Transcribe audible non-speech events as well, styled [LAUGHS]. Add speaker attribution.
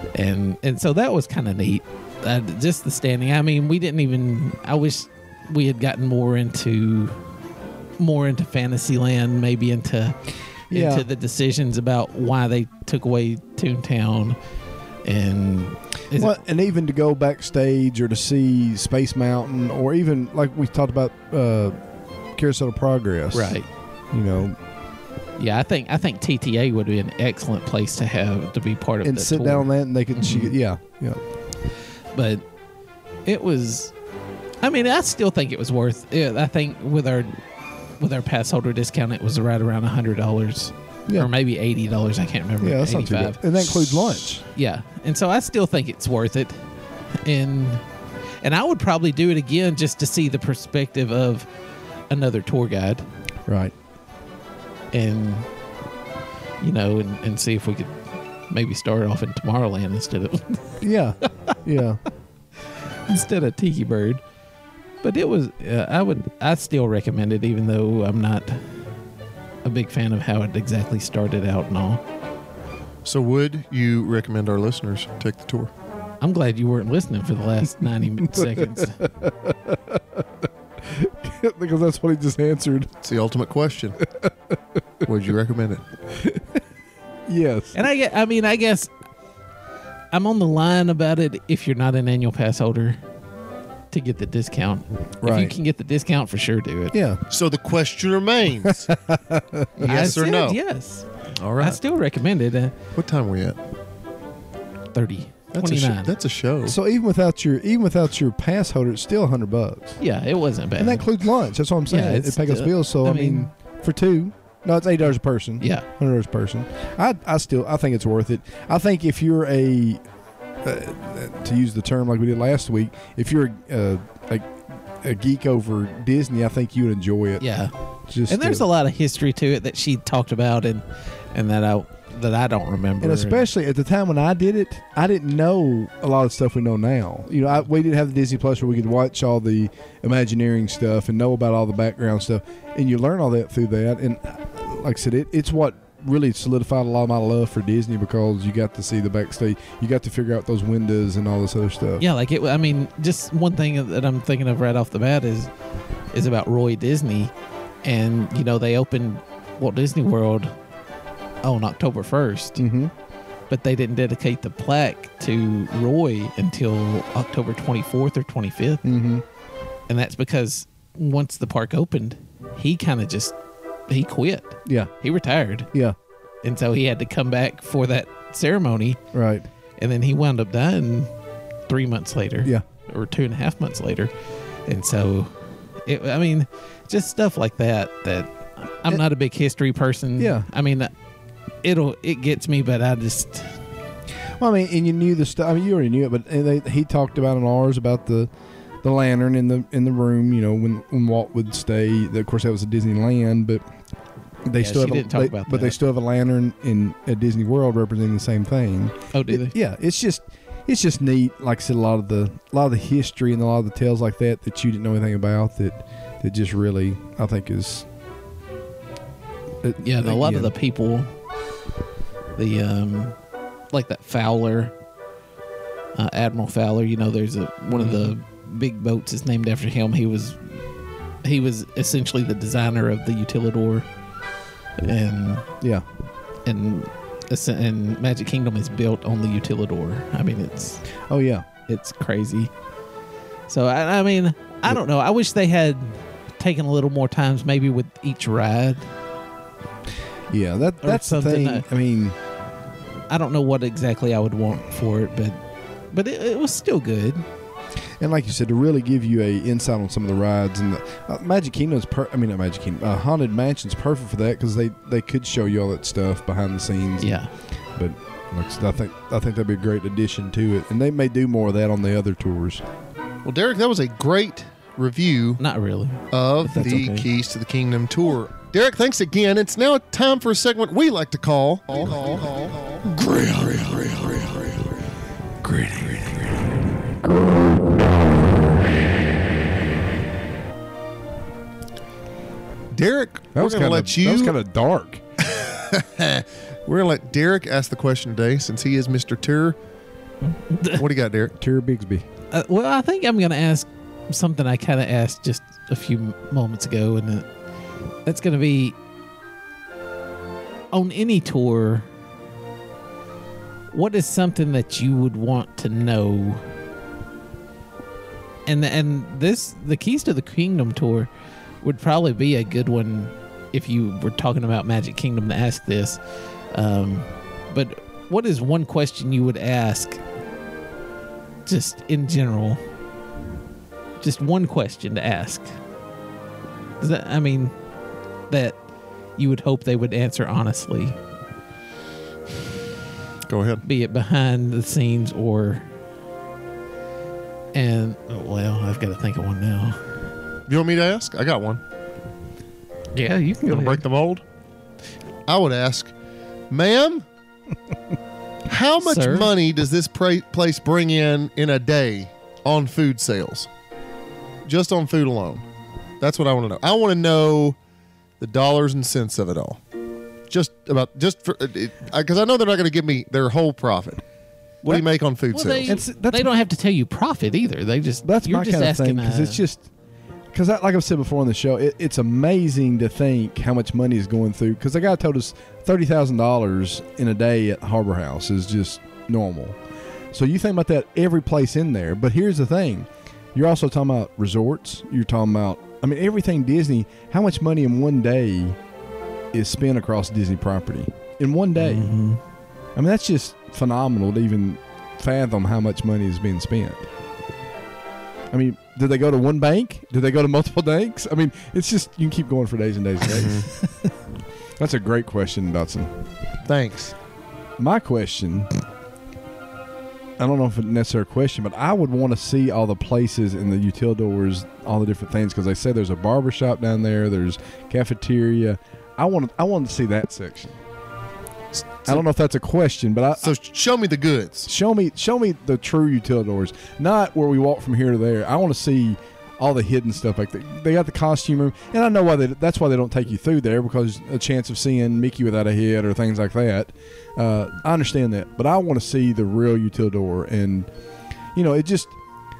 Speaker 1: and and so that was kind of neat uh, just the standing i mean we didn't even i wish we had gotten more into more into fantasyland maybe into
Speaker 2: Yeah.
Speaker 1: into the decisions about why they took away toontown and is
Speaker 2: Well,
Speaker 1: it-
Speaker 2: and even to go backstage or to see Space Mountain or even like we talked about uh, Carousel of Progress.
Speaker 1: right
Speaker 2: You know,
Speaker 1: yeah i think i think tta would be an excellent place to have to be part of
Speaker 2: and
Speaker 1: the
Speaker 2: sit
Speaker 1: tour. Mm-hmm.
Speaker 2: down that and they could. She could yeah. Yeah.
Speaker 1: but it was i mean i still think it was worth it i think with our with our pass holder discount it was right around a hundred dollars
Speaker 2: Yeah.
Speaker 1: or maybe eighty dollars i can't remember
Speaker 2: Yeah, that's not too bad.
Speaker 1: 85.
Speaker 2: And that includes lunch.
Speaker 1: yeah and so i still think it's worth it and and i would probably do it again just to see the perspective of another tour guide
Speaker 2: Right.
Speaker 1: and you know and, and see if we could maybe start off in tomorrowland instead of [LAUGHS]
Speaker 2: Yeah. yeah.
Speaker 1: instead of Tiki Bird. But it was, uh, I would, I still recommend it, even though I'm not a big fan of how it exactly started out and all.
Speaker 3: So, would you recommend our listeners take the tour?
Speaker 1: I'm glad you weren't listening for the
Speaker 3: [LAUGHS]
Speaker 1: last 90 min- seconds.
Speaker 2: because that's what he just answered.
Speaker 3: It's the ultimate question. [LAUGHS] would you recommend it?
Speaker 2: Yes.
Speaker 1: And I, gue- I mean, I guess I'm on the line about it if you're not an annual pass holder to get the discount. If you
Speaker 2: Right.
Speaker 1: can get the discount, for sure, do it.
Speaker 2: Yeah.
Speaker 3: So the question [LAUGHS] remains: Yes
Speaker 1: I
Speaker 3: or
Speaker 1: said
Speaker 3: no?
Speaker 1: Yes.
Speaker 3: All
Speaker 1: I
Speaker 3: right.
Speaker 1: still recommend it. Uh,
Speaker 3: what time are we at?
Speaker 1: 30,
Speaker 3: That's a,
Speaker 1: 29.
Speaker 3: sh- that's a show.
Speaker 2: So even without your even without your pass holder, it's still hundred bucks.
Speaker 1: yeah, it wasn't bad.
Speaker 2: And that includes lunch. That's what I'm saying.
Speaker 1: Yeah,
Speaker 2: it
Speaker 1: it's
Speaker 2: pays us
Speaker 1: still-
Speaker 2: bills. So
Speaker 1: I
Speaker 2: I mean,
Speaker 1: mean-
Speaker 2: for two, no, it's eight dollars a person.
Speaker 1: yeah.
Speaker 2: hundred dollars a person. I I still I think it's worth it. I think if you're a uh, to use the term like we did last week, if you're a, a, a geek over Disney, I think you would enjoy it.
Speaker 1: Yeah.
Speaker 2: Just
Speaker 1: and there's a
Speaker 2: to-
Speaker 1: lot of history to it that she talked about and and that I that I don't remember.
Speaker 2: and especially at the time when I did it, I didn't know a lot of stuff we know now. You know, I, we didn't have the Disney Plus where we could watch all the Imagineering stuff and know about all the background stuff, and you learn all that through that. And uh, like I said, it, it's what really solidified a lot of my love for Disney because you got to see the backstage, you got to figure out those windows and all this other stuff.
Speaker 1: Yeah, like it. I mean, just one thing that I'm thinking of right off the bat is is about Roy Disney, and you know they opened Walt Disney World on October 1st,
Speaker 2: Mm-hmm.
Speaker 1: but they didn't dedicate the plaque to Roy until October 24th or 25th,
Speaker 2: Mm-hmm.
Speaker 1: and that's because once the park opened, he kind of just he quit,
Speaker 2: Yeah.
Speaker 1: he retired,
Speaker 2: Yeah.
Speaker 1: and so he had to come back for that ceremony,
Speaker 2: Right.
Speaker 1: and then he wound up dying three months later.
Speaker 2: Yeah.
Speaker 1: or two and a half months later. And so, it, I mean, just stuff like that. That I'm not a big history person.
Speaker 2: Yeah.
Speaker 1: I mean, it'll it gets me, but I just
Speaker 2: Well, I mean, and you knew the stuff. I mean, you already knew it, but and they, he talked about in ours about the the lantern in the in the room. You know, when when Walt would stay. Of course, that was at Disneyland, but they
Speaker 1: Yeah,
Speaker 2: still
Speaker 1: she
Speaker 2: have
Speaker 1: didn't
Speaker 2: a,
Speaker 1: talk
Speaker 2: they-
Speaker 1: about
Speaker 2: but they
Speaker 1: that.
Speaker 2: still have a lantern in at Disney World representing the same thing.
Speaker 1: oh, do they?
Speaker 2: It- yeah, it's just it's just neat. Like I said, a lot of the a lot of the history and a lot of the tales like that that you didn't know anything about that that just really I think is it-
Speaker 1: Yeah, and a lot of
Speaker 2: yeah.
Speaker 1: the people, the um, like that Fowler, uh, Admiral Fowler. You know, there's a one of the big boats is named after him. He was he was essentially the designer of the Utilidor, and
Speaker 2: yeah
Speaker 1: and and Magic Kingdom is built on the Utilidor. I mean, it's
Speaker 2: oh yeah
Speaker 1: it's crazy. So I, I mean, I don't know. I wish they had taken a little more times, maybe with each ride.
Speaker 2: yeah that
Speaker 1: Or
Speaker 2: that's the
Speaker 1: something
Speaker 2: thing.
Speaker 1: that-
Speaker 2: I mean,
Speaker 1: I don't know what exactly I would want for it, but but it, it was still good.
Speaker 2: and like you said, to really give you a insight on some of the rides and the uh, Magic Kingdom's. Per- I mean, not Magic Kingdom. Uh, Haunted Mansion's perfect for that because they they could show you all that stuff behind the scenes.
Speaker 1: Yeah,
Speaker 2: but. Like I, said, I think I think that'd be a great addition to it, and they may do more of that on the other tours.
Speaker 3: Well, Derek, that was a great review
Speaker 1: not really.
Speaker 3: of
Speaker 1: That's
Speaker 3: the
Speaker 1: okay.
Speaker 3: Keys to the Kingdom tour. Derek, thanks again. It's now time for a segment we like to call. Derek, we're going to let you.
Speaker 2: of dark.
Speaker 3: We're gonna let Derek ask the question today since he is Mr. [LAUGHS] Tour. what do you got, Derek?
Speaker 2: Tara Bigsby.
Speaker 1: Uh, well, I think I'm gonna ask something I kind of asked just a few moments ago, and it, that's gonna be on any tour. What is something that you would want to know? And and this the keys to the kingdom tour would probably be a good one if you were talking about Magic Kingdom to ask this. Um, but what is one question you would ask just in general just one question to ask Does that, i mean that you would hope they would answer honestly
Speaker 3: Go ahead.
Speaker 1: be it behind the scenes or and oh, well i've got to think of one now
Speaker 3: You want me to ask? I got one.
Speaker 1: yeah you can
Speaker 3: You want to break the mold? I would ask, [LAUGHS] ma'am, how much
Speaker 1: Sir?
Speaker 3: money does this pra- place bring in in a day on food sales? Just on food alone. That's what I want to know. I want to know the dollars and cents of it all. Just about just for because I know they're not going to give me their whole profit. What do you make on food
Speaker 1: well,
Speaker 3: sales?
Speaker 1: they,
Speaker 2: It's- that's-
Speaker 1: they don't have to tell you profit either they just
Speaker 2: That's
Speaker 1: you're
Speaker 2: my
Speaker 1: just
Speaker 2: kind of
Speaker 1: asking
Speaker 2: thing because
Speaker 1: uh,
Speaker 2: it's just because, like I've said before on the show, it, it's amazing to think how much money is going through. Because the guy told us thirty thousand dollars in a day at Harbor House is just normal. So you think about that every place in there. But here's the thing: you're also talking about resorts. You're talking about, I mean, everything Disney. How much money in one day is spent across Disney property in one day?
Speaker 1: Mm-hmm.
Speaker 2: I mean, that's just phenomenal to even fathom how much money is being spent. I mean, did they go to one bank? Did they go to multiple [LAUGHS] banks? I mean, it's just you can keep going for days and days and days. That's a great question, Dotson.
Speaker 3: Thanks.
Speaker 2: My question I don't know if it's necessarily a question, but I would want to see all the places in the Utilidors, all the different things, because they say there's a barber shop down there, there's cafeteria. I want to, I want to see that section. I don't know if that's a question, but I,
Speaker 3: So show me the goods.
Speaker 2: Show me, show me the true utilidors, not where we walk from here to there. I want to see all the hidden stuff. Like they, they got the costume room, and I know why they, that's why they don't take you through there because a chance of seeing Mickey without a head or things like that. Uh, I understand that, but I want to see the real Utilidor, and you know, it just